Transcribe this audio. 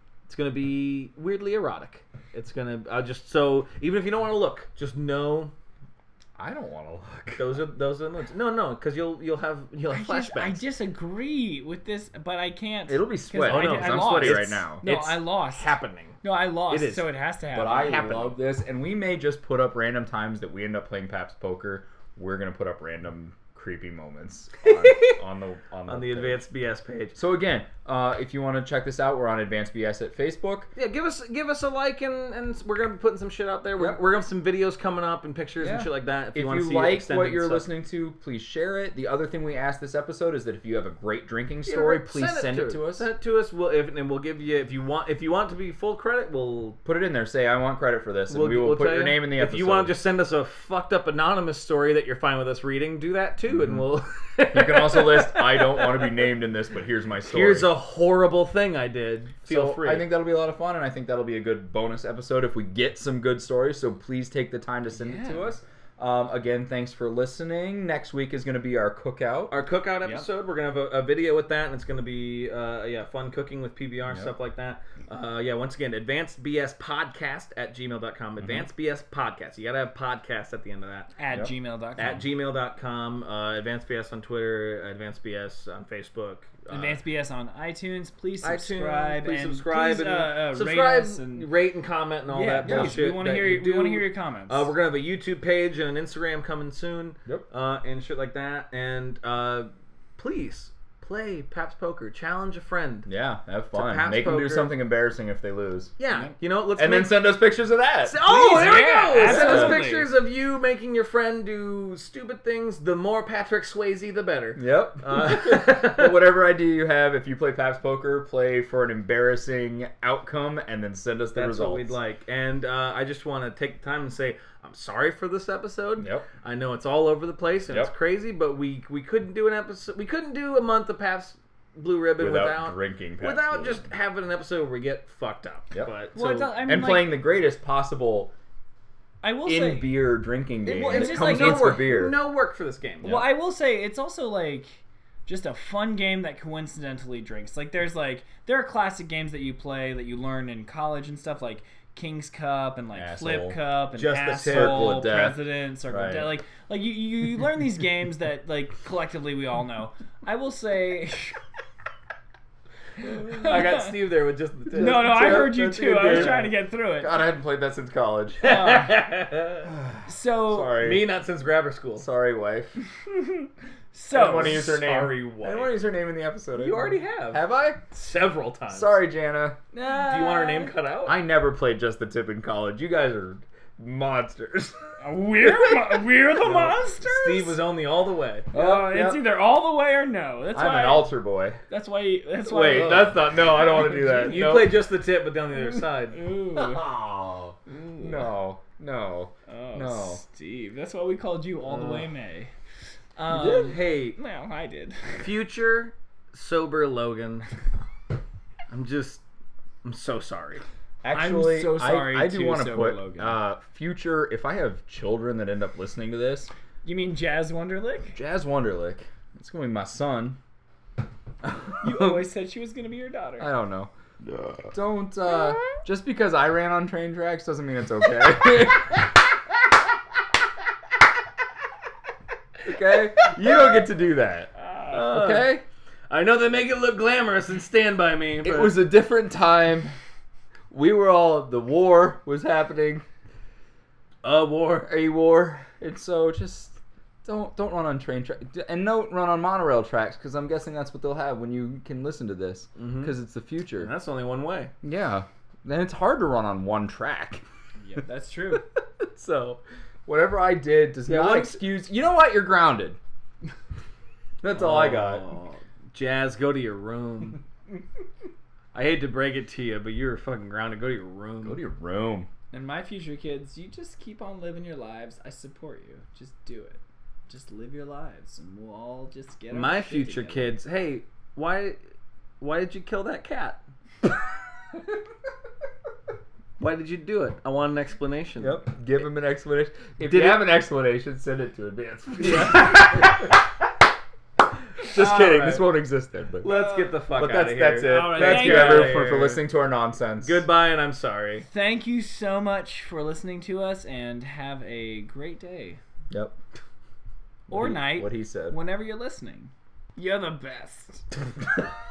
It's gonna be weirdly erotic. It's gonna I just so even if you don't want to look, just know I don't want to look. those are those are the moods. No, no, because you'll you'll have you'll I, have just, I flashbacks. disagree with this, but I can't. It'll be sweat. I Oh did- no, I 'cause I'm lost. sweaty right It's- now. no, It's I lost. happening. No, I lost, It is. so it has to happen. But I happening. love this, and we may just put up random times that we end up playing Paps Poker. We're gonna put up random creepy moments on, on the on the, On the thing. advanced BS page. So again, uh, if you want to check this out, we're on Advanced BS at Facebook. Yeah, give us give us a like and, and we're gonna be putting some shit out there. We're, Yep. we're gonna have some videos coming up and pictures and Yeah. shit like that. If, If want you to see like extended what you're stuff. listening to, please share it. The other thing we asked this episode is that if you have a great drinking story, Yeah, please send, it, to us. Send it to us. We'll if, and we'll give you if you want if you want to be full credit. We'll Put it in there. Say I want credit for this, and we'll, we will we'll put tell your you. name in the If episode. you want to just send us a fucked up anonymous story that you're fine with us reading, do that too, Mm-hmm. and we'll. you can also list I don't want to be named in this, but here's my story. Here's a horrible thing I did. Feel So free. I think that'll be a lot of fun, and I think that'll be a good bonus episode if we get some good stories. So please take the time to send it to Yeah. us. Um, again, thanks for listening. Next week is going to be our cookout. our cookout episode. We're gonna have a, a video with that, and it's gonna be uh, yeah, fun cooking with PBR stuff like that. Uh, yeah, once again, advanced BS podcast at Mm-hmm. gmail.com. Advanced BS podcast. You gotta have podcast at the end of that. at Yep. gmail.com. At gmail.com, uh, advanced BS on Twitter, advanced BS on Facebook. uh, Advanced BS on iTunes. Please iTunes, subscribe. please and subscribe please, and uh, uh, rate subscribe, us and- rate and comment and all yeah, that please, bullshit. we want to that hear. you We do. want to hear your comments. Uh, we're gonna have a YouTube page and an Instagram coming soon. Yep. Uh, and shit like that. And uh, please play Paps Poker. Challenge a friend. yeah, have fun. Paps Make them do Poker. something embarrassing if they lose, Yeah. You know, let's and make... then send us pictures of that. Oh, Please, there yeah, we go! Send absolutely. us pictures of you making your friend do stupid things. The more Patrick Swayze, the better. Yep. Uh, But whatever idea you have, if you play Paps Poker, play for an embarrassing outcome, and then send us the That's results. what we'd like. And uh, I just want to take the time and say I'm sorry for this episode. Yep. I know it's all over the place and Yep. it's crazy, but we we couldn't do an episode. We couldn't do a month of Paps Blue Ribbon Without, without drinking, Pabst without Blue. just having an episode where we get fucked up. Yep. But well, it's so- not- I mean, and like, playing the greatest possible I will in say, beer drinking game. well, that it's just comes like no with the work, beer. no work for this game. Well, I will say it's also like just a fun game that coincidentally drinks. Like there's like there are classic games that you play that you learn in college and stuff like King's Cup and like Asshole. Flip Cup and Just the Asshole, Circle of Death. President, Circle of Right. Death. Like like you, you, you learn these games that like collectively we all know. I will say I got Steve there with just the tip. No, no, I heard you That's too. I was good. trying to get through it. God, I haven't played that since college. So Sorry. Me not since grabber school. Sorry, wife. I so don't want to use her name. Sorry, I don't want to use her name in the episode. You already have Have I? several times. Sorry, Jana. Do you want her name cut out? I never played just the tip in college. You guys are monsters. We're mo- we're the monsters. Steve was only all the way. Uh, It's either all the way or no. That's I'm why. an altar boy. That's why. That's why. oh. Wait, that's not. No, I don't want to do that. You Uh, No. play just the tip, but down the other side. Ooh. Oh, no, no. Oh, No. Uh. Steve. That's why we called you all the way May. Um, Hey, No, I did. future sober Logan. I'm just, I'm so sorry. Actually, so sorry I, I do to want to Sober put Logan. uh, future. If I have children that end up listening to this, You mean Jazz Wonderlick? Jazz Wonderlick. It's gonna be my son. You always said she was gonna be your daughter. I don't know. Don't uh, just because I ran on train tracks doesn't mean it's okay. okay, you don't get to do that. Ah. Uh, Okay, Uh, I know they make it look glamorous and stand by me. But it was a different time. We were all the war was happening, a war. a war, and so just don't don't run on train tracks and don't run on monorail tracks because I'm guessing that's what they'll have when you can listen to this because it's the future. That's only one way. Yeah. Then it's hard to run on one track. Yeah, that's true. so, whatever I did does not once- excuse. You know what? You're grounded. That's all I got. Oh, Jazz, go to your room. I hate to break it to you, but you're fucking grounded. Go to your room. Go to your room. and my future kids, you just keep on living your lives. I support you. Just do it. Just live your lives, and we'll all just get our My shit future together. kids. Hey, why, why did you kill that cat? Why did you do it? I want an explanation. Yep. Give him an explanation. If Did you it- have an explanation, send it to advance. Just kidding. This Alright. won't exist then. But, Let's get the fuck but out that's of here. that's it. Alright, Thank thank you you. everyone for, for Here. listening to our nonsense. Goodbye, and I'm sorry. Thank you so much for listening to us, and have a great day Yep. or What he- night, What he said. whenever you're listening. You're the best.